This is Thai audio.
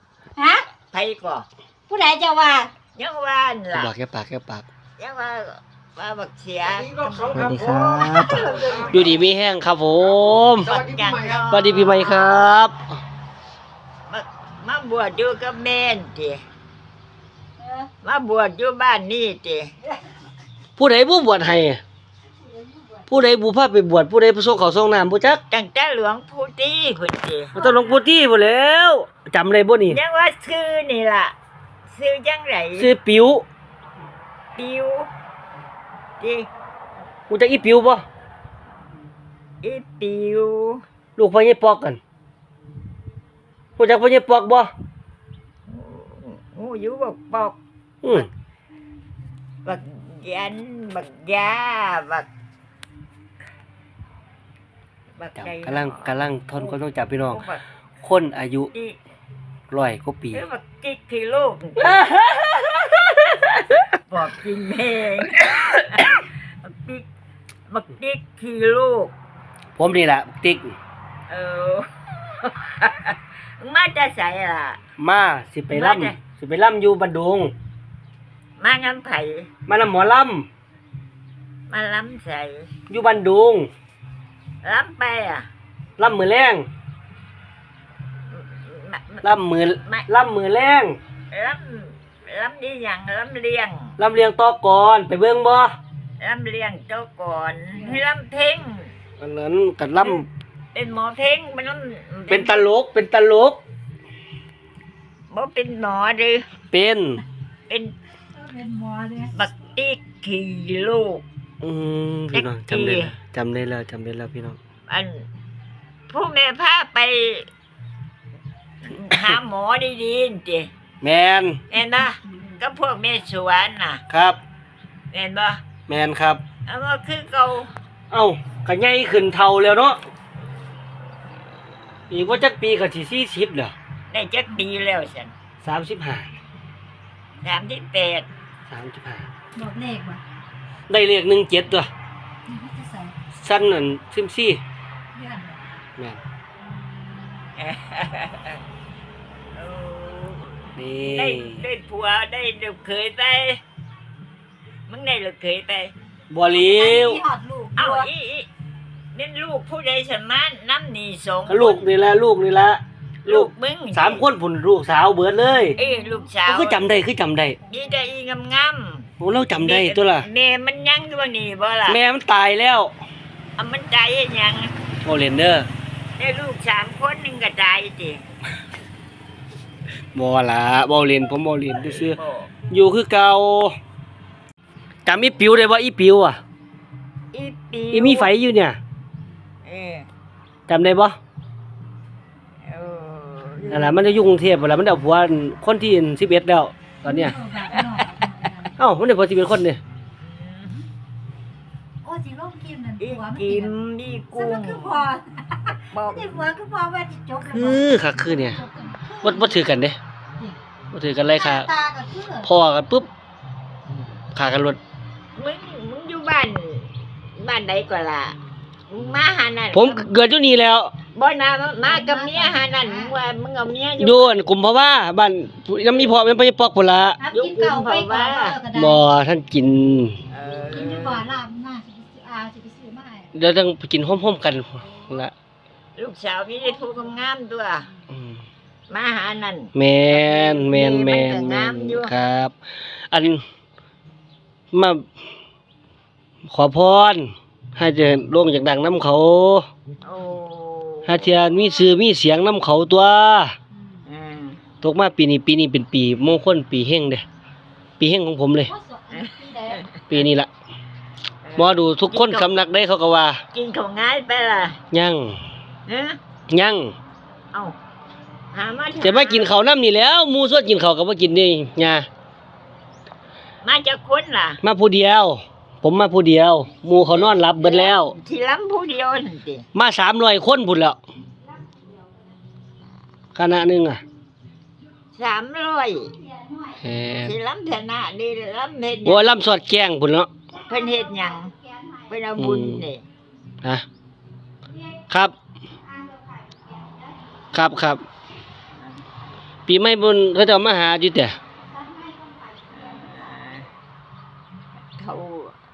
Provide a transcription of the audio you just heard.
ฮะไผก่อนผู้ใดจะว่ายังว่านั่นล่ะบอกแค่ปากแค่ปากยังว่าว่าบักเสียสวัสดีครับ อยู่ดีมีแห้งครับผมสวัสดีปีใหม่ครับสวัสดีปีใหม่ครับ มามาบวชอยู่กับแม่นติเออ มาบวชอยู่บ้านนี่ติผู้ใดผู้บวชให้ผู้ใดผู้พาไปบวชผู้ใดผู้ส่งเขาวส่งน้ำผู้จักตั้งแต่หลวงปู่ตีพุ่นติมันต้องหลวงปู่ที่บ่แล้วจำได้บ่นี่ยังว่าซื้อนี่ล่ะซื้อจังไรชื่อปิวปิวติกูจักอีปิวบ่อีปิวลูกพ่อใหญ่ปอกกันกูจักพ่อใหญ่ปอกบ่ งูอยู่บักปอกอืมบักยันบักยาบักบักใดกำลังกำลังทนคนต้องจับพี่น้อง บักคนอายุกิ๊กร้อยกว่าปี หรือบักกิ๊กที่ลูกบอกจริงเองบักกิ๊กบักกิ๊กที่ลูก ผมนี่แหละติ๊กเออ มาจะใส่ล่ะ มาสิไปล่มาจ้ะำ สิไปล่ำอยู่บันดงมางำไผ่มานำหมอล่มาล้ำใส่ำอยู่บันดงล้ำไปอะล่ำมือแรงมามาล่ำมือไม่ล่ำมือแรงล้ำล้ำดีอย่างล้ำเลียงล่ำเลียงต่อก่อนไปเบิ่งบ่ล้ำเลียงเจ้าก่อนให้ล้ำเพ่งอันนั้นกับล่เป็นหมอเพ่งมันล้ำำเป็นตลกเป็นตลก บ่เป็นหมอหรือเป็นเป็นเป็นหมอเนี่ยบักติ๊กขี่ลูก อืมพี่น้องแท็กจำได้ซี่แล้วจำได้แล้วจำได้แล้วพี่น้องอันผู้แม่พาไป หาหมอดีๆนี่จิแมนเห็นปะก็พวกแม่สวนน่ะครับ เห็นปะแมนครับ เอามาคือเก่าเอ้าก็ใหญ่ขึ้นเท่าแล้วเนาะอีกว่าจักปีก็สิสี่สิบเหรอ ได้จักปีแล้วสันสามสิบห้าสามที่แปดสามสิบห้าบอกเลขว่ะได้เลขหนึ่งเจ็ดตัวนี่เขาจะใส่สั้นนั่นซิมซี่เลื่อนว่ะแม่นโอ้นี่ได้ได้ผัวได้ลูกเขยไปมึงได้ลูกเขยไปบัวเลี้ยวอันนี้หอดลูกเอ้าบัวอีอีนี่ลูกผู้ใดสมานน้ำหนีสงก็ลูกนี่ละลูกนี่ละ ลูกมึงสามคนผุนลูกสาวเบิดเลยเอ้ยลูกสาวก็คือจำได้คือจำได้นี่ได้อีงามงามโอ้เราจำได้ตัวล่ะแม่มันยังตัวนี้บ่ล่ะแม่มันตายแล้วเอามันตายยังโอเลนเดอร์ได้ลูกสามคนหนึงก็ตายจิบอละบอเรียนผมบอเรียนซื้อโอ้ๆอยู่คือเก่าจำอีปิวได้ว่าอีปิวอะอีปีอีมีไฟอยู่เนี่ยเออจำได้ปะเออ นั่นแหละมันจะอยู่กรุงเทพเวลามันเอาผัวคนที่สิบเอ็ดแล้ว ตอนเนี้ยเอาแบบนอกเอ้ามันได้ผัวสิบเอ็ดคนเนี่ยโอ้สิลงกิมนั่นอีหัวมันกิกิมนอีซึ่กุ้งงมันคือพอบอกนี่หัวคือพอว่าจะจบกันคือคักคือเนี่ยบ่บ่ถือกันเด้บ่ถือกันเลยค่ะตาก็คือพอกันปุ๊บขากันรถมึงมึงอยู่บ้านบ้านใดก่อนล่ะมึงมาหานั่นผมเกิดอยู่นี่แล้วอ บ่นามากับเมียหานั่นมึงว่ามึงเอาเมียอยู่อยู่อันกลุ่มเพราะว่าบ้านน้ำมีพอมันไปปอกพุ่นละครับกินเก่าไปก่อนเลิกก็ได้บ่ท่านกิน เอกินอดีกว่าลาบหน้าสิไปซื้ออาสิไปซื้อมาให้เดี๋ยวต้องไปกินห้อมๆกันละลูกสาวพี่ได้พูดงามๆตัวอืมมาหานั่น แมนแมนแมนมันก็แมงามนอยู่ครับ อันมาขอพรให้เจะล่วงจากดังน้ำเขาโอ้ให้เทียนมีชื่อมีเสียงน้ำเขาตัว อืมตกมาปีนี้ปีนี้เป็นปีมงคลปีเฮงเด้ปีเฮงของผมเลยโอ้สดปีใดปีนี้ละหมอดูทุกคนสำนักได้เขาก็ว่ากินของง่ายไปล่ะยังเนะยังเอาหามาเถอจะมากินเขาวน้ำนี่แหล้วหมูสวดกินเขาวก็บ่กินนี่ยามาจากคนล่ะ มาผู้เดียว ผมมาผู้เดียวหมูเขานอนรับเบิดแล้ว ที่ล้ำผู้เดียวนั่นสิมาสามร้อยคนพุ่นแล้วคณะหนึ่งอะสามร้อยเอ่อที่ล้ำชนะนี่ล้ำเฮ็ดหบัวยังลำสอดแกงพุ่นเนาะ เพิ่นเฮ็ดหยังเพิ่นเอาบุญอืมนี่นะครับ ครับครับ ปีใหม่บุญเขาจะเอามาหาอยู่แต่ เขา